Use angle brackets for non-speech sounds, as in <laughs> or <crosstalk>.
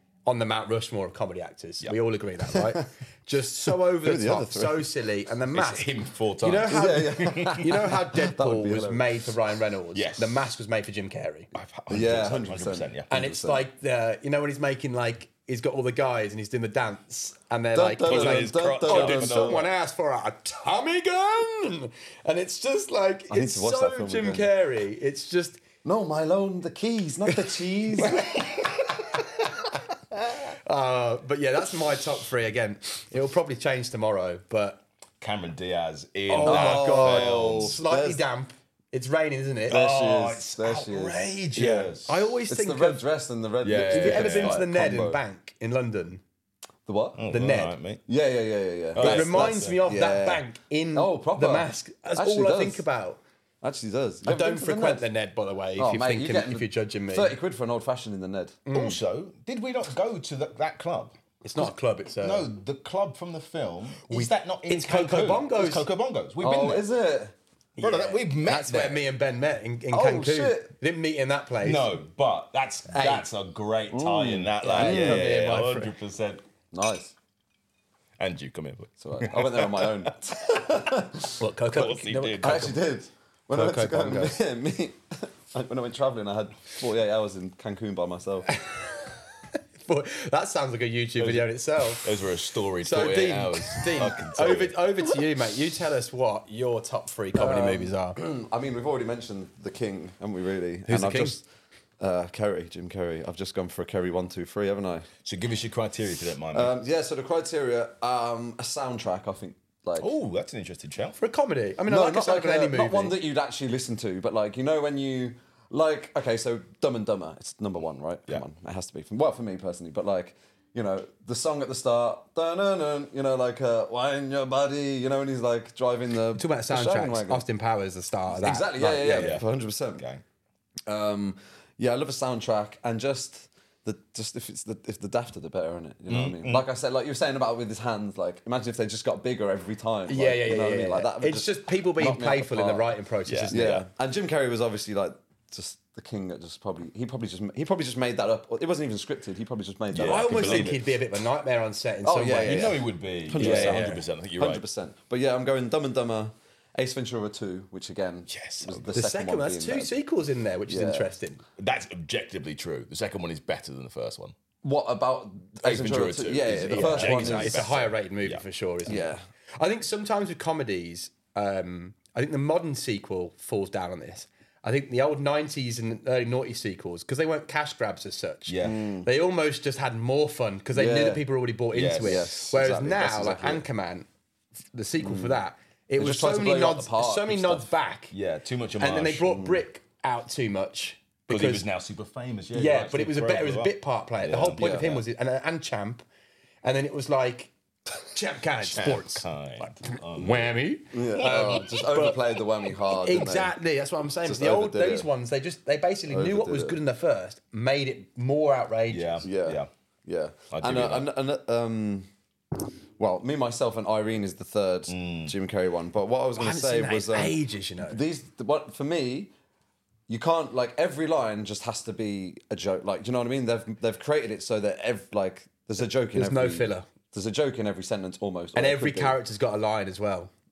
on the Mount Rushmore of comedy actors. We all agree that, <laughs> right? Just so over the, the other top, three? so silly, and the mask. It's him four You times. know how <laughs> you know <laughs> how Deadpool be was hilarious. made for Ryan Reynolds. Yes. the mask was made for Jim Carrey. Yeah, 100%. Yeah. And it's like the you know when he's making like he's got all the guys and he's doing the dance and they're Dun, like dun, he's dun, like his dun, crotch dun, up oh dun, did and dun. all that. someone ask for a Tommy gun and it's just like need it's to watch so that film Jim again. Carrey it's just No, my loan, the keys, not the <laughs> cheese. uh, but yeah that's my top three again it'll probably change tomorrow but Cameron Diaz in oh that my god film. slightly There's- damp it's raining isn't it There she Oh, is, it's there she is. outrageous. I always It's think the of, red dress and the red. Yeah, lips. yeah, have you ever yeah, been yeah. to the Ned Combo. in Bank in London The what? the All Ned right, mate. Yeah, yeah, yeah, yeah. yeah. Oh, it Oh. that's- reminds that's me of yeah. that bank in Oh, proper. the mask that's Actually all I does. think about Actually, does. You I ever been don't to frequent the Ned? Ned, by the way. If Oh, you're mate, thinking, getting if you're judging me, thirty quid for an old fashioned in the Ned. Mm. Also, did we not go to the, that club? it's not a club. It's a No, the club from the film. is that not in it's Coco Cancun? Bongos. It's Coco Bongos. We've been Oh, there. is it? Brother, that- we've met That's there. where me and Ben met in, in Oh, Cancun. shit. We Didn't meet in that place. No, but that's that's a great tie in that like yeah, come here, yeah, my friend. hundred percent. Nice. And you come here, boy. It's all right. I went there on my own. what Coco? Of course he you know <laughs> did. I actually did. When I went to Coco go and Bongo. yeah, <laughs> me, when I went travelling, I had 48 hours in Cancun <laughs> by myself. what? That sounds like a YouTube video in itself. Those were a story. So forty-eight Dean, hours. Dean, I can tell over you. over to you, mate. You tell us what your top three comedy Um, movies are. <clears throat> I mean, we've already mentioned the King, haven't we? Really? and the I've king? just uh, Kerry, Jim Kerry. I've just gone for a Kerry one, two, three, haven't I? So give us your criteria if you don't mind. Um, yeah. So the criteria, um, a soundtrack. I think like oh, that's an interesting shout. For a comedy, I mean, No, I like not a like like any a- movie. not one that you'd actually listen to, but like you know when you like okay, so Dumb and Dumber, it's number one, right? Yeah. Come on, it has to be. From, well, for me personally, but like you know the song at the start, dun-dun-dun, you know like uh, "Wine Your Body," you know, and he's like driving the Talk about the Sherman soundtracks. wagon. Austin Powers, the star of that. Exactly. Yeah, Like, yeah, yeah, yeah. For hundred percent. Okay. Um, yeah, I love a soundtrack and just the just if it's the if the dafter the better, is it? You know Mm, what I mean? Like I said, like you were saying about with his hands, like imagine if they just got bigger every time. like, yeah, yeah, you yeah. know what yeah, I mean? Like that. yeah. would It's just people being knock me out the playful in the park. writing process, Yeah. isn't Yeah. it? and Jim Carrey was obviously like just the king that just probably he probably just he probably just made that up. It wasn't even scripted. He probably just made that. Yeah, I I up. almost believe think it. he'd be a bit of a nightmare on set in Oh, some yeah, way. yeah, You yeah. know he would be. 100%. 100%. Yeah, 100%. I think you're Hundred right. percent. But yeah, I'm going Dumb and Dumber, Ace Ventura Two, which again Yes, was the, The second, second, one. one, that's being two bad. sequels in there, which is Yeah. interesting. That's objectively true. The second one is better than the first one. What about Ace Ventura Two? Yeah, yeah, is- the yeah, first one James Ace. It's is a higher rated movie Yeah. for sure, isn't it? yeah. I think sometimes with comedies, um, I think the modern sequel falls down on this. I think the old 90s and early naughty sequels, because they weren't cash grabs as such. Mm. Yeah. They almost just had more fun because they knew Yeah. that people were already bought Yes. into it. Yes, Whereas exactly. now, That's like exactly Anchorman, f- the sequel for that, it was just tried so to many blow you out nods, the park so many and nods stuff. back. Yeah, too much homage. And then they brought Brick out too much. But he was Mm. Because now super famous. Yeah, yeah, but it was a bit, it was a bit part player. The whole point of him was and and champ, and then it was like champ can sports whammy. Oh, just overplayed the whammy hard. didn't they? Exactly, that's what I'm saying. Just the old overdid those it. ones, they just they basically knew what Overdid was it. good enough first, made it more outrageous. Yeah, yeah, Yeah. yeah. Yeah. do And, get uh, and, and uh, um, well, me, myself, and Irene is the third Jim Carrey one. But what I was I going to haven't seen say that was in um, ages, you know. these. The, what for me, you can't like every line just has to be a joke. Like, do you know what I mean? They've they've created it so that ev like there's a joke in There's no every, filler. There's a joke in every sentence almost, or and there every could be. character's got a line as well.